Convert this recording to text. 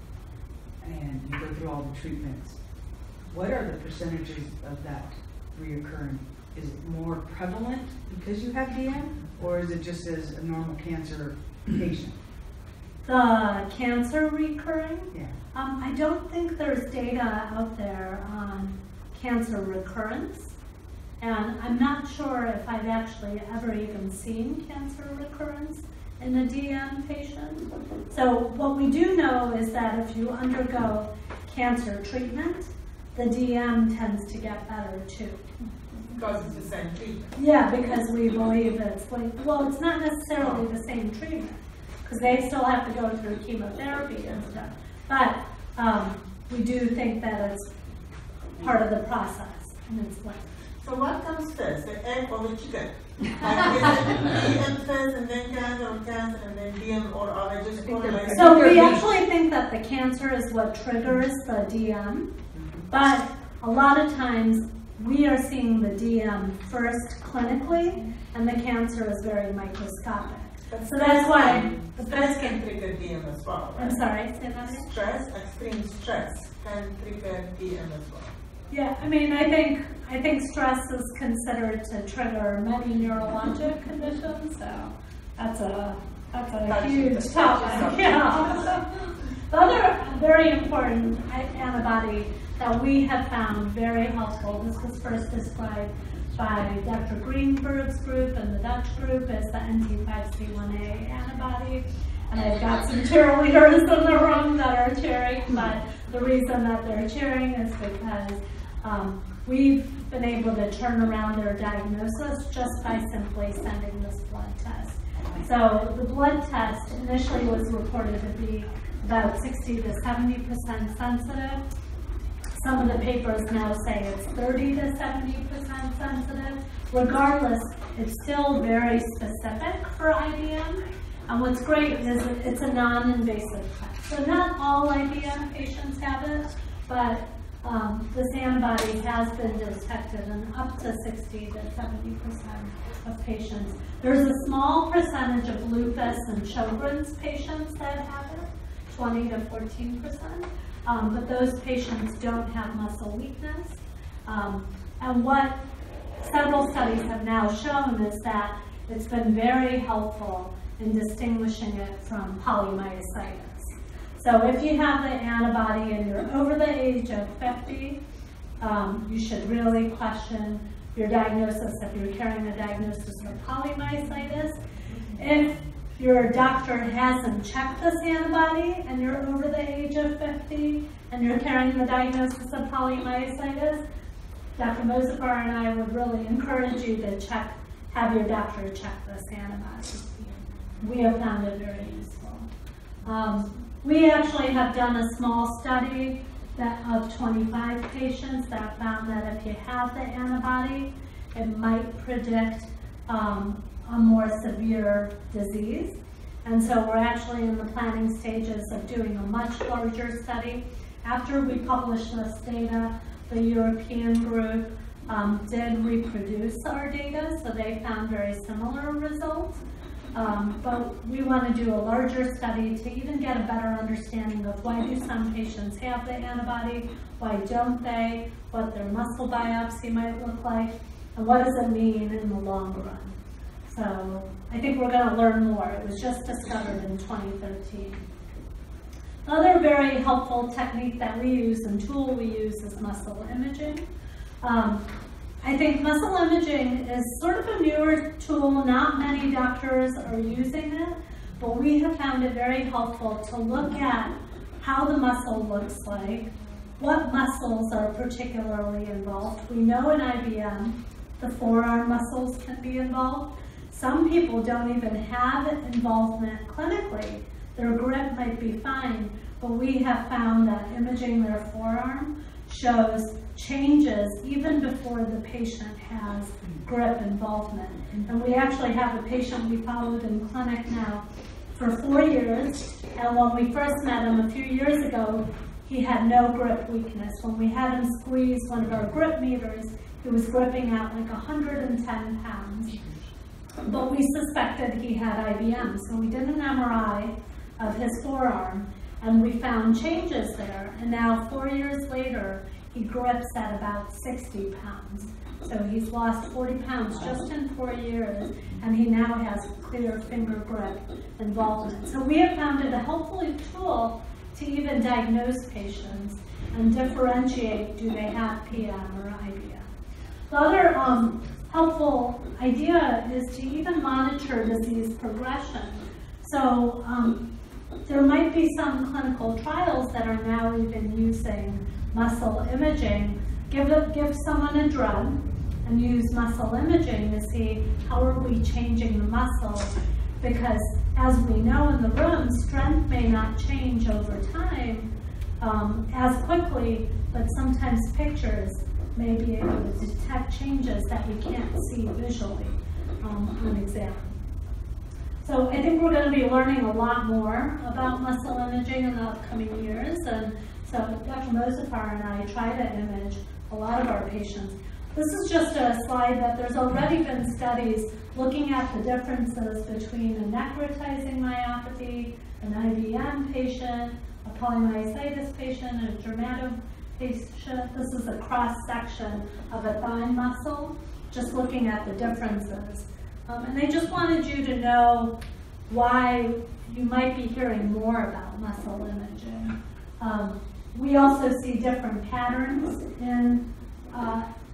and you go through all the treatments, what are the percentages of that reoccurring? Is it more prevalent because you have DM, or is it just as a normal cancer patient? The cancer recurring, Yeah. Um, I don't think there's data out there on cancer recurrence. And I'm not sure if I've actually ever even seen cancer recurrence in a DM patient. So what we do know is that if you undergo cancer treatment, the DM tends to get better too. Because it's the same treatment. Yeah, because we believe it's like, well, it's not necessarily the same treatment, because they still have to go through chemotherapy and stuff. But, um, we do think that it's part of the process, and it's like, So what comes first, the egg or the chicken? Like, DM first and then cancer or cancer and then DM or are they just correlated? So we actually think that the cancer is what triggers the DM, but a lot of times we are seeing the DM first clinically, and the cancer is very microscopic. But So that's why the Stress can trigger DM as well, right? I'm sorry, say that again? Stress, extreme stress can trigger DM as well. Yeah, I mean, I think, I think stress is considered to trigger many neurologic conditions, so that's a, that's a Touchy- huge topic, yeah. The other very important antibody that we have found very helpful, this was first described by Dr. Greenberg's group and the Dutch group, is the NT5C1A antibody. And I've got some cheerleaders in the room that are cheering, but the reason that they're cheering is because um, we've been able to turn around their diagnosis just by simply sending this blood test. So the blood test initially was reported to be about 60 to 70 percent sensitive. Some of the papers now say it's 30 to 70 percent sensitive. Regardless, it's still very specific for IBM. And what's great is it's a non-invasive test. So not all IBM patients have it, but um, this antibody has been detected in up to 60 to 70 percent of patients. There's a small percentage of lupus and Sjogren's patients that have it, 20 to 14 percent. Um, but those patients don't have muscle weakness. Um, and what several studies have now shown is that it's been very helpful in distinguishing it from polymyositis. So if you have the antibody and you're over the age of 50, um, you should really question your diagnosis if you're carrying a diagnosis for polymyositis. If your doctor hasn't checked this antibody and you're over the age of 50 and you're carrying the diagnosis of polymyositis, Dr. Mozaffar and I would really encourage you to check, have your doctor check this antibody. We have found it very useful. Um, we actually have done a small study that of 25 patients that found that if you have the antibody, it might predict um, a more severe disease. And so we're actually in the planning stages of doing a much larger study. After we publish this data, the European group um, did reproduce our data, so they found very similar results. Um, but we want to do a larger study to even get a better understanding of why do some patients have the antibody, why don't they, what their muscle biopsy might look like, and what does it mean in the long run. So I think we're going to learn more. It was just discovered in 2013. Another very helpful technique that we use and tool we use is muscle imaging. Um, I think muscle imaging is sort of a newer tool. Not many doctors are using it, but we have found it very helpful to look at how the muscle looks like, what muscles are particularly involved. We know in IBM the forearm muscles can be involved. Some people don't even have involvement clinically. Their grip might be fine, but we have found that imaging their forearm shows changes even before the patient has grip involvement. And we actually have a patient we followed in clinic now for four years, and when we first met him a few years ago, he had no grip weakness. When we had him squeeze one of our grip meters, he was gripping out like 110 pounds. But we suspected he had IBM, so we did an MRI of his forearm, and we found changes there. And now, four years later, he grips at about 60 pounds. So he's lost 40 pounds just in four years, and he now has clear finger grip involvement. So we have found it a helpful tool to even diagnose patients and differentiate do they have PM or IBM. The other um, helpful idea is to even monitor disease progression. So um, there might be some clinical trials that are now even using muscle imaging. Give, a, give someone a drug and use muscle imaging to see how are we changing the muscle because as we know in the room, strength may not change over time um, as quickly, but sometimes pictures may be able to detect changes that we can't see visually um, on exam. So I think we're going to be learning a lot more about muscle imaging in the upcoming years. And so Dr. Mozaffar and I try to image a lot of our patients. This is just a slide that there's already been studies looking at the differences between a necrotizing myopathy, an IBM patient, a polymyositis patient, a dermato patient. This is a cross section of a thigh muscle, just looking at the differences. Um, and they just wanted you to know why you might be hearing more about muscle imaging. Um, we also see different patterns in uh,